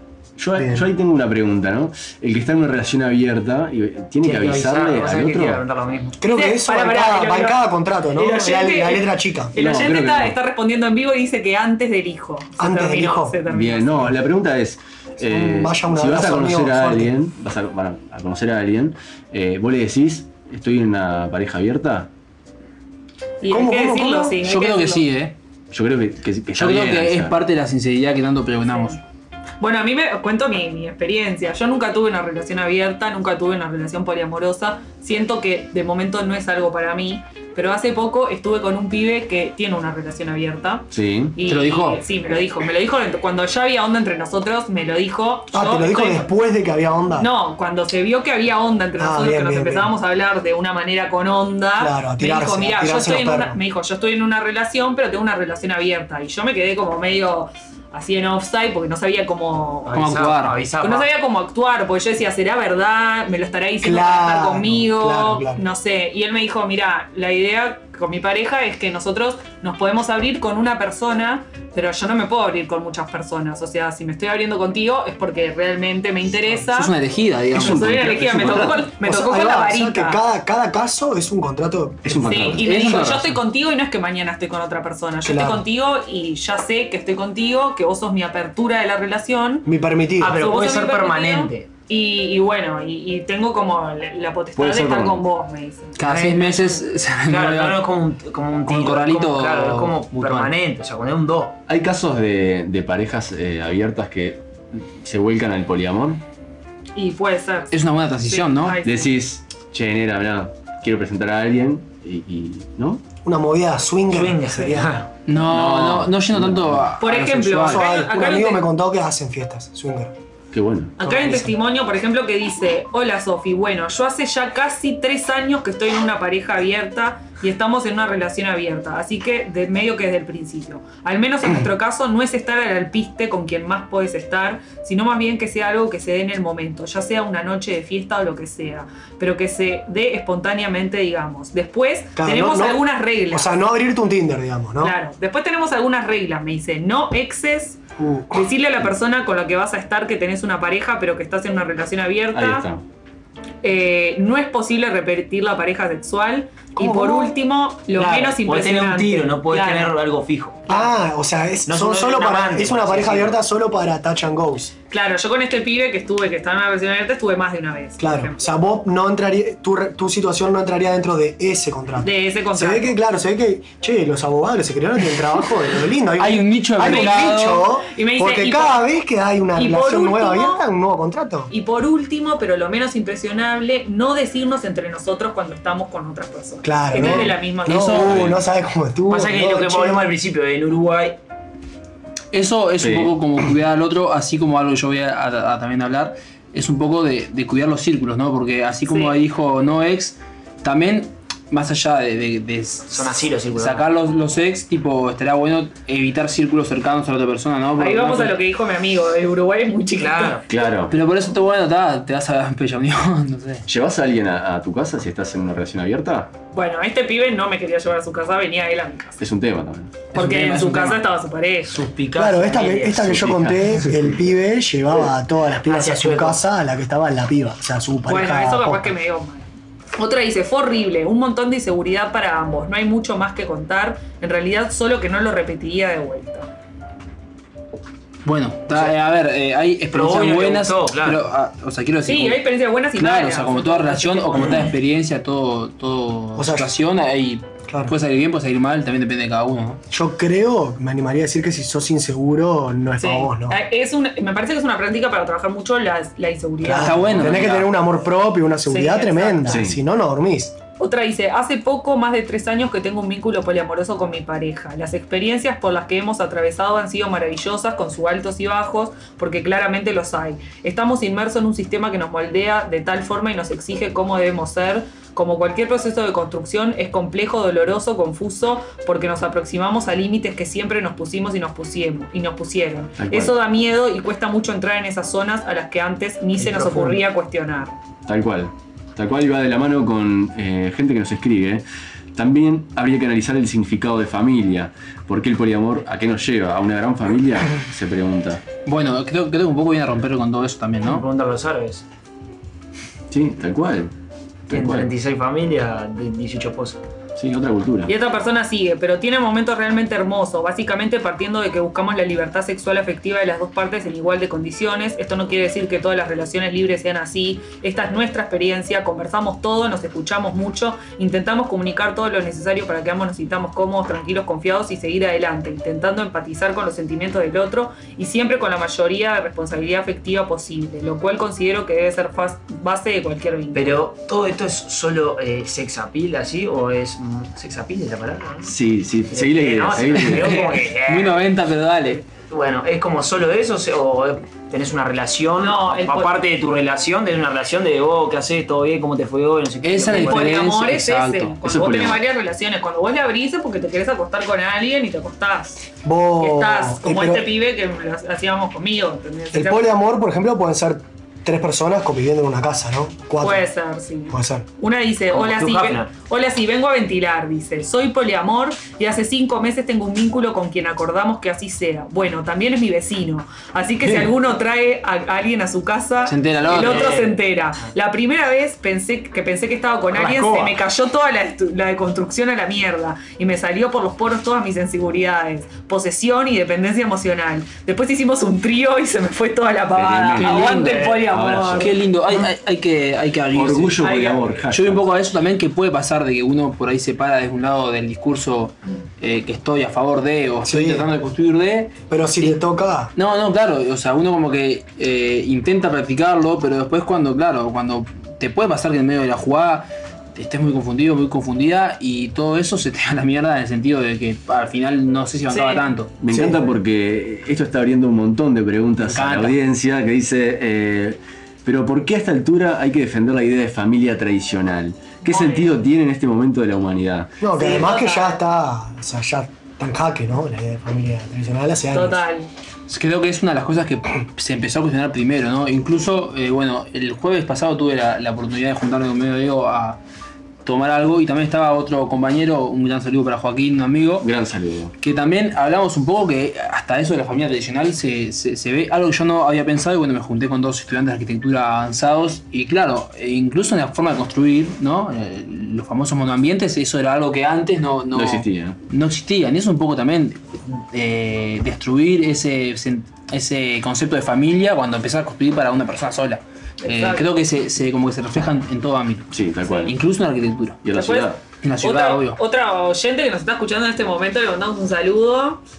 Yo, yo ahí tengo una pregunta, ¿no? El que está en una relación abierta, y- ¿tiene, que avisarle al otro? Creo que eso va en cada- va en cada contrato, ¿no? El La- oyente- la letra chica. El No, oyente creo que está, no. está respondiendo en vivo y dice que antes del hijo. Se Antes del terminó, hijo. se terminó. Bien, no, la pregunta es, eh, vaya un si vas a abrazo, conocer amigo, a fuerte. alguien, vas a, van a- a conocer a alguien, eh, vos le decís, estoy en una pareja abierta, Y hay que decirlo, sí. hay Yo creo que sí, decirlo. ¿eh? yo creo que, que, que está Yo creo bien, o que es sea, parte de la sinceridad que tanto pregonamos. Bueno, a mí me cuento mi, mi experiencia. Yo nunca tuve una relación abierta, nunca tuve una relación poliamorosa. Siento que de momento no es algo para mí. Pero hace poco estuve con un pibe que tiene una relación abierta. Sí. Y- ¿Te lo dijo? y- sí, me lo dijo. Me lo dijo cuando ya había onda entre nosotros, me lo dijo. Ah, Yo te lo dijo estoy- después de que había onda. No, cuando se vio que había onda entre Ah, nosotros, bien, que nos bien, empezábamos a hablar de una manera con onda, Claro, a me dijo, tirarse, mira, a yo tirarse estoy en los una, perros". me dijo, yo estoy en una relación, pero tengo una relación abierta. Y yo me quedé como medio así en offside porque no sabía cómo, Cómo actuar. no sabía cómo actuar, porque yo decía, ¿será verdad? ¿Me lo estará diciendo para estar Claro, conmigo? claro, claro. No sé. Y él me dijo, mira, la idea con mi pareja es que nosotros nos podemos abrir con una persona, pero yo no me puedo abrir con muchas personas. O sea, si me estoy abriendo contigo es porque realmente me interesa. Sos una elegida, digamos. Yo soy una elegida, me tocó con, me O sea, tocó ahí con va, la o sea, que varita. cada, cada caso es un contrato. Es un Sí, y me dijo, yo estoy contigo y no es que mañana estoy con otra persona. Yo Claro. estoy contigo y ya sé que estoy contigo, que vos sos mi apertura de la relación. Mi permitido. Ah, pero Vos puede sos ser mi permitido. permanente. Y, y bueno, y, y tengo como la, la potestad Puede de ser estar como- con vos, me dice. Cada seis meses se Claro, renueva. no, no, es como un, como un, un tiro, corralito como- claro, es como mutual. permanente, o sea, cuando es un 2. ¿Hay casos de, de parejas eh, abiertas que se vuelcan al poliamor? Y puede ser. Es una buena transición, Sí, ¿no? ay, Decís, che, nera, mirá, quiero presentar a alguien y, y- ¿no? Una movida swinger. sería. No, no, no yendo tanto a. Por a lo ejemplo, sexual. acá- acá un no amigo te- me contó que hacen fiestas swinger. Qué bueno. Acá hay un testimonio, por ejemplo, que dice, hola Sofi, bueno, yo hace ya casi tres años que estoy en una pareja abierta y estamos en una relación abierta, así que de medio que desde el principio. Al menos en nuestro caso no es estar al alpiste con quien más puedes estar, sino más bien que sea algo que se dé en el momento, ya sea una noche de fiesta o lo que sea, pero que se dé espontáneamente, digamos. Después Claro, tenemos no- no- algunas reglas. O sea, no abrirte un Tinder, digamos, ¿no? Claro, después tenemos algunas reglas, me dice, no exes, Uh. decirle a la persona con la que vas a estar que tenés una pareja pero que estás en una relación Ahí abierta, está. Eh, no es posible repetir la pareja sexual y ¿Cómo? por último, lo Claro, menos Podés tener impresionante. un tiro, no podés Claro. tener algo fijo. Ah, o sea, es, No, son no, solo no, para, amante, es una sí, pareja sí. abierta solo para touch and goes. Claro, yo con este pibe que estuve, que estaba en una relación abierta, estuve más de una vez. Claro. O sea, vos no entraría, tu, re- tu situación no entraría dentro de ese contrato. De ese contrato. Se ve que, claro, se ve que, che, los abogados que se crearon en el trabajo es lo lindo. Hay, un nicho de Hay mercado. un nicho. Y me dice, porque y cada por- vez que hay una y por relación nueva último- abierta, un nuevo contrato. Y por último, pero lo menos impresionable, no decirnos entre nosotros cuando estamos con otras personas. Claro. Que no ¿no? es de la misma No, uh, no sabes cómo estuvo. Pasa que no, lo que che. volvemos al principio, en Uruguay. Eso es Sí. un poco como cuidar al otro, así como algo que yo voy a, a- a también hablar, es un poco de, de cuidar los círculos, ¿no? Porque así como dijo no ex, también más allá de, de- de Son así los círculos. sacar los, los ex, tipo, estaría bueno evitar círculos cercanos a la otra persona, ¿no? Ahí Porque vamos no a te- lo que dijo mi amigo, el Uruguay es muy chiquito. Claro. Pero por eso te bueno, ta, te vas a la Bella Unión, no sé. ¿Llevas a alguien a, a tu casa si estás en una relación abierta? Bueno, este pibe no me quería llevar a su casa, venía él a mi casa. Es un tema también. Porque tema, en es su un casa tema. estaba su pareja. Claro, esta que, esta que yo conté, el pibe llevaba a todas las pibas a su casa a la que estaba la piba, o sea, su pareja. Bueno, eso capaz posta. que me dio mal. Otra dice, fue horrible, un montón de inseguridad para ambos, no hay mucho más que contar, en realidad solo que no lo repetiría de vuelta. Bueno, ta, eh, a ver, eh, hay experiencias hoy no le buenas, gustó, claro. pero, ah, o sea, quiero decir... Sí, como- hay experiencias buenas y Claro, malas. Mm. o sea, como toda relación o como toda experiencia, todo, todo situación, hay Puede salir bien, puede salir mal, también depende de cada uno. ¿no? Yo creo, me animaría a decir que si sos inseguro, no es Sí. para vos, ¿no? Ah, Es una- me parece que es una práctica para trabajar mucho la, la inseguridad. Tenés que tener un amor propio, una seguridad Sí, tremenda. exacto. Si no, no dormís. Otra dice, hace poco, más de tres años que tengo un vínculo poliamoroso con mi pareja. Las experiencias por las que hemos atravesado han sido maravillosas, con sus altos y bajos, porque claramente los hay. Estamos inmersos en un sistema que nos moldea de tal forma y nos exige cómo debemos ser. Como cualquier proceso de construcción, es complejo, doloroso, confuso, porque nos aproximamos a límites que siempre nos pusimos y nos, pusiemos, y nos pusieron. Tal cual. Eso da miedo y cuesta mucho entrar en esas zonas a las que antes ni se nos profundo. ocurría cuestionar. Tal cual. Tal cual iba de la mano con eh, gente que nos escribe. ¿eh? También habría que analizar el significado de familia. ¿Por qué el poliamor a qué nos lleva? ¿A una gran familia? Se pregunta. Bueno, creo, creo que un poco viene a romper con todo eso también, ¿no? Preguntar los árabes. Sí, tal cual. Tienen 36 familias, de 18 esposas. Sí, otra cultura. Y esta persona sigue, pero tiene momentos realmente hermosos, básicamente partiendo de que buscamos la libertad sexual afectiva de las dos partes en igual de condiciones. Esto no quiere decir que todas las relaciones libres sean así. Esta es nuestra experiencia, conversamos todo, nos escuchamos mucho, intentamos comunicar todo lo necesario para que ambos nos sintamos cómodos, tranquilos, confiados y seguir adelante, intentando empatizar con los sentimientos del otro y siempre con la mayoría de responsabilidad afectiva posible, lo cual considero que debe ser faz- base de cualquier vínculo. Pero, ¿todo esto es solo eh, sex appeal así? ¿O es. mm, ¿Sex appeal es la palabra? no? Sí, sí, seguí la idea. No, seguí la se me idea. quedó como que, eh. Muy 90, pero dale. Bueno, ¿es como solo eso? se- ¿O eh, tenés una relación? No, a- el pol- aparte de tu relación, tenés una relación de vos, ¿qué haces? ¿Todo bien? ¿Cómo te fue hoy? No sé qué. Esa es la Bueno, Por el amor poliamor es ese. Cuando Eso es vos tenés poliamor. varias relaciones, cuando vos le abrís es porque te querés acostar con alguien y te acostás. Vos. Y estás eh, como pero este pibe que lo hacíamos conmigo. ¿entendés? El poliamor, por ejemplo, pueden ser tres personas conviviendo en una casa, ¿no? Cuatro. Puede ser, sí. Puede ser. Una dice, Como hola Hugh sí, Hefner. ven- hola sí, vengo a ventilar, dice, soy poliamor y hace cinco meses tengo un vínculo con quien acordamos que así sea. Bueno, también es mi vecino, así que si Bien. alguno trae a a alguien a su casa, Se entera el el otro. otro se entera. La primera vez pensé que pensé que estaba con Con la alguien, se escoba. me cayó toda la, estu- la deconstrucción a la mierda y me salió por los poros todas mis inseguridades, posesión y dependencia emocional. Después hicimos un trío y se me fue toda la pavada. Qué lindo. Aguante el Eh, poliamor. abrazo. Qué lindo. Hay, hay- hay que, hay que abrirse. Orgullo Hay que- poliamor, hashtag. Yo vi un poco a eso también que puede pasar de que uno por ahí se para desde un lado del discurso eh, que estoy a favor de o estoy tratando de construir de. Pero si le toca. No, no, claro. O sea, uno como que eh, intenta practicarlo, pero después cuando, claro, cuando te puede pasar que en medio de la jugada estés muy confundido, muy confundida y todo eso se te da la mierda en el sentido de que al final no sé si bancaba tanto. Me encanta porque esto está abriendo un montón de preguntas a la encanta. audiencia que dice, eh, pero ¿por qué a esta altura hay que defender la idea de familia tradicional? ¿Qué sentido tiene en este momento de la humanidad? No, que Sí, además que total. ya está. O sea, ya está en jaque, ¿no? La idea de familia tradicional hace años. Creo que es una de las cosas que se empezó a cuestionar primero, ¿no? Incluso, eh, bueno, el jueves pasado tuve la, la oportunidad de juntarme con medio Diego a tomar algo y también estaba otro compañero, un gran saludo para Joaquín, un amigo. Gran saludo. Que también hablamos un poco que hasta eso de la familia tradicional se, se- se ve algo que yo no había pensado y bueno, me junté con dos estudiantes de arquitectura avanzados y claro, e incluso en la forma de construir, ¿no? Eh, los famosos monoambientes, eso era algo que antes no, No, existía. ¿eh? no existían. Eso un poco también eh, destruir ese, sen- ese concepto de familia cuando empezás a construir para una persona sola. Eh, Exacto. creo que se, se- como que se reflejan en todo ámbito. Sí, tal cual. Incluso en la arquitectura. Y en la Después, ciudad. En la ciudad, otra, obvio. otra oyente que nos está escuchando en este momento, le mandamos un saludo.